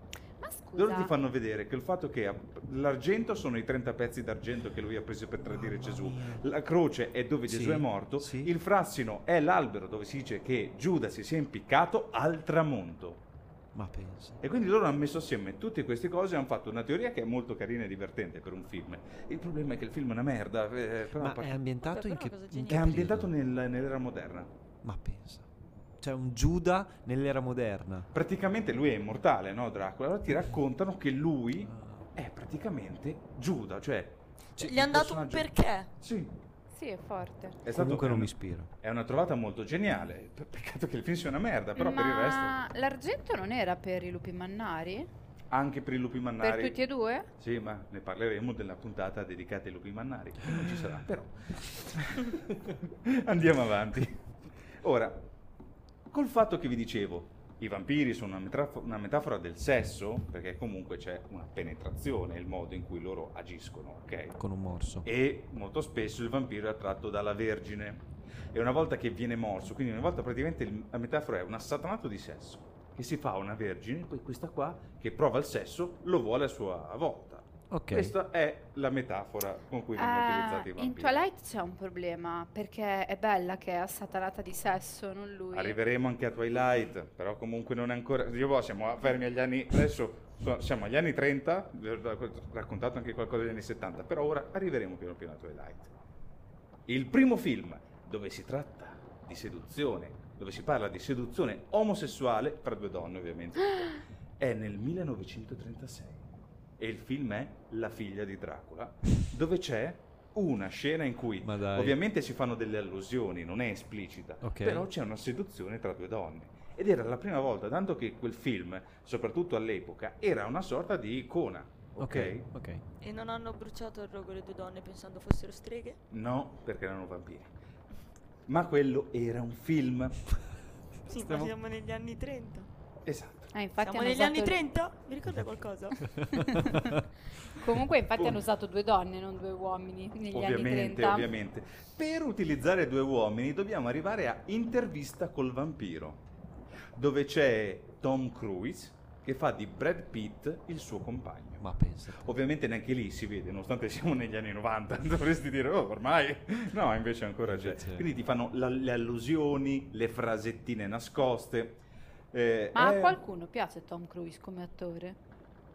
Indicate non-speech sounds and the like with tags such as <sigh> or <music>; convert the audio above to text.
Ma scusa. Loro ti fanno vedere che il fatto che a- l'argento sono i 30 pezzi d'argento che lui ha preso per tradire Gesù, la croce è dove Gesù Sì, è morto, sì. il frassino è l'albero dove si dice che Giuda si sia impiccato al tramonto. Ma pensa. E quindi loro hanno messo assieme tutte queste cose e hanno fatto una teoria che è molto carina e divertente per un film. Il problema è che il film è una merda. eh, però Ma par- è ambientato Vabbè, in però che, cosa in geniale. che è ambientato periodo? nel- nell'era moderna. Ma pensa. Cioè un Giuda nell'era moderna. Praticamente lui è immortale, no Dracula? Allora ti raccontano che lui è praticamente Giuda, cioè... Gli hanno dato un personaggio- perché. Sì, Sì, è forte. è stato... Comunque non è- mi ispira. È una trovata molto geniale. Pe- Peccato che il film sia una merda, però per il resto. Ma l'argento non era per i lupi mannari? Anche per i lupi mannari. Per tutti e due? Sì, ma ne parleremo della puntata dedicata ai lupi mannari. che Non ci sarà, però. <laughs> Andiamo avanti. Ora, col fatto che vi dicevo, i vampiri sono una, metrafo- una metafora del sesso, perché comunque c'è una penetrazione, il modo in cui loro agiscono, ok? Con un morso. e molto spesso il vampiro è attratto dalla vergine. E una volta che viene morso, quindi una volta praticamente il- la metafora è un assatanato di sesso, che si fa una vergine, poi questa qua che prova il sesso lo vuole a sua volta. Ok. Questa è la metafora con cui vengono Eh, utilizzati i in vampiri. Twilight c'è un problema, perché è Bella che è assatanata di sesso, non lui. Arriveremo anche a Twilight, però comunque non è ancora... Dio boh, siamo a- fermi agli anni... Adesso so- siamo agli anni 30, vi ho racco- raccontato anche qualcosa degli anni 70, però ora arriveremo piano piano a Twilight. Il primo film dove si tratta di seduzione, dove si parla di seduzione omosessuale, fra due donne ovviamente, è nel 1936. E il film è La figlia di Dracula, dove c'è una scena in cui Ma dai. ovviamente si fanno delle allusioni, non è esplicita, Ok. però c'è una seduzione tra due donne. Ed era la prima volta, tanto che quel film, soprattutto all'epoca, era una sorta di icona. Ok? Ok. ok. E non hanno bruciato il rogo le due donne pensando fossero streghe? No, perché erano vampiri. Ma quello era un film. Sì, Stiamo- ma siamo negli anni 30. Esatto. Ah, infatti siamo hanno negli usato- anni 30? Mi ricorda <laughs> qualcosa? Comunque, infatti, Boom. hanno usato due donne, non due uomini negli anni Ovviamente, 30. ovviamente. Per utilizzare due uomini dobbiamo arrivare a Intervista col vampiro, dove c'è Tom Cruise che fa di Brad Pitt il suo compagno. Ma pensa. te. Ovviamente neanche lì si vede, nonostante siamo negli anni 90, <laughs> dovresti dire, oh, ormai... No, invece ancora c'è. Sì, sì. Quindi ti fanno la- le allusioni, le frasettine nascoste. eh, Ma a eh, qualcuno piace Tom Cruise come attore?